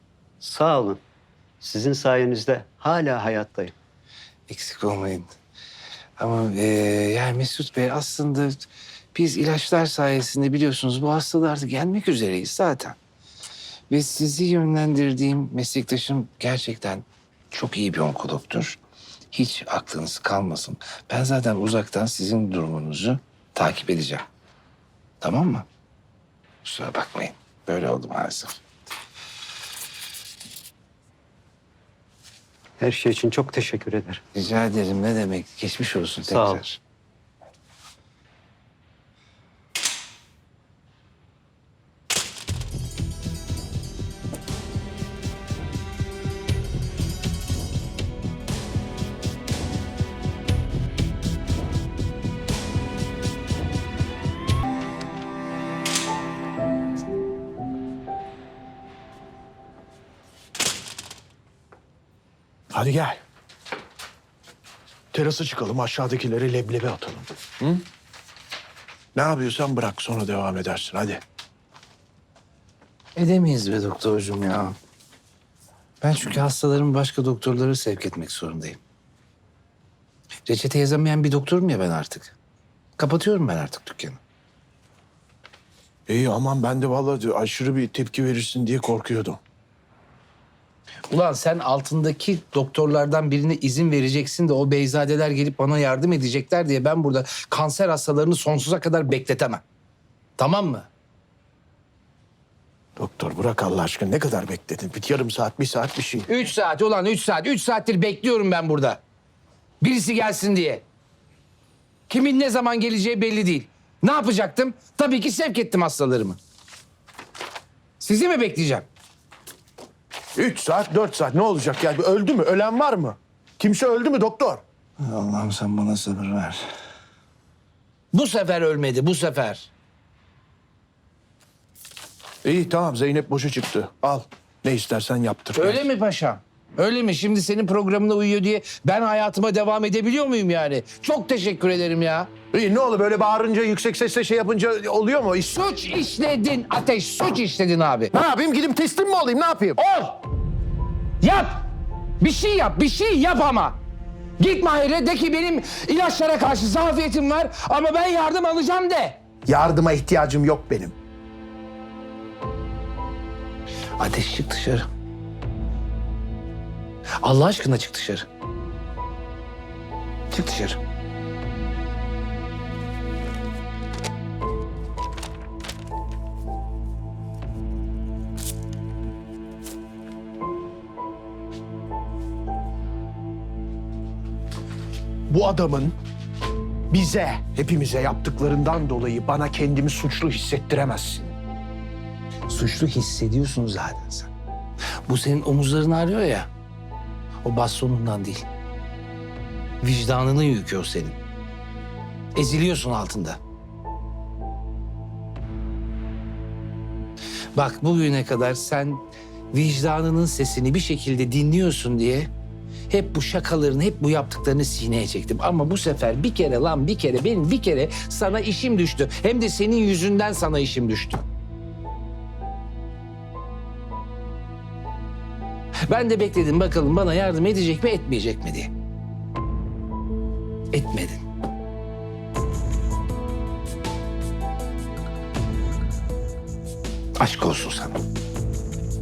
Sağ olun. Sizin sayenizde hala hayattayım. Eksik olmayın. Ama eee yani Mesut Bey aslında biz ilaçlar sayesinde biliyorsunuz bu hastalarda gelmek üzereyiz zaten. Ve sizi yönlendirdiğim meslektaşım gerçekten çok iyi bir onkologdur. Hiç aklınız kalmasın. Ben zaten uzaktan sizin durumunuzu takip edeceğim. Tamam mı? Kusura bakmayın. Böyle oldu maalesef. Her şey için çok teşekkür ederim. Rica ederim ne demek. Geçmiş olsun tekrar. Sağ ol. Hadi gel. Terasa çıkalım aşağıdakilere leblebi atalım. Hı? Ne yapıyorsan bırak sonra devam edersin hadi. Edemeyiz be doktorcum ya. Ben çünkü hastalarımı başka doktorlara sevk etmek zorundayım. Reçete yazamayan bir doktorum ya ben artık. Kapatıyorum ben artık dükkanı. İyi aman ben de vallahi aşırı bir tepki verirsin diye korkuyordum. Ulan sen altındaki doktorlardan birine izin vereceksin de o beyzadeler gelip bana yardım edecekler diye ben burada kanser hastalarını sonsuza kadar bekletemem. Tamam mı? Doktor bırak Allah aşkına ne kadar bekledin? Bir yarım saat, bir saat bir şey. Üç saat ulan üç saat. Üç saattir bekliyorum ben burada. Birisi gelsin diye. Kimin ne zaman geleceği belli değil. Ne yapacaktım? Tabii ki sevk ettim hastalarımı. Sizi mi bekleyeceğim? Üç saat, dört saat ne olacak yani? Öldü mü? Ölen var mı? Kimse öldü mü doktor? Allah'ım sen bana sabır ver. Bu sefer ölmedi, bu sefer. İyi tamam Zeynep boşa çıktı. Al. Ne istersen yaptır. Öyle mi paşam? Öyle mi? Şimdi senin programına uyuyor diye ben hayatıma devam edebiliyor muyum yani? Çok teşekkür ederim ya. İyi ne olur böyle bağırınca yüksek sesle şey yapınca oluyor mu? İş... Suç işledin Ateş, suç işledin abi. Ne yapayım? Gidip teslim mi olayım? Ne yapayım? Ol! Yap! Bir şey yap, bir şey yap ama. Git Mahir'e de ki benim ilaçlara karşı zafiyetim var ama ben yardım alacağım de. Yardıma ihtiyacım yok benim. Ateş çık dışarı. Allah aşkına çık dışarı. Çık dışarı. Bu adamın bize, hepimize yaptıklarından dolayı bana kendimi suçlu hissettiremezsin. Suçlu hissediyorsun zaten sen. Bu senin omuzların ağrıyor ya. O bastonundan değil. Vicdanının yükü o senin. Eziliyorsun altında. Bak bugüne kadar sen vicdanının sesini bir şekilde dinliyorsun diye hep bu şakalarını, hep bu yaptıklarını sineye çektim. Ama bu sefer bir kere lan bir kere benim bir kere sana işim düştü. Hem de senin yüzünden sana işim düştü. Ben de bekledim bakalım bana yardım edecek mi etmeyecek mi diye. Etmedin. Aşk olsun sana.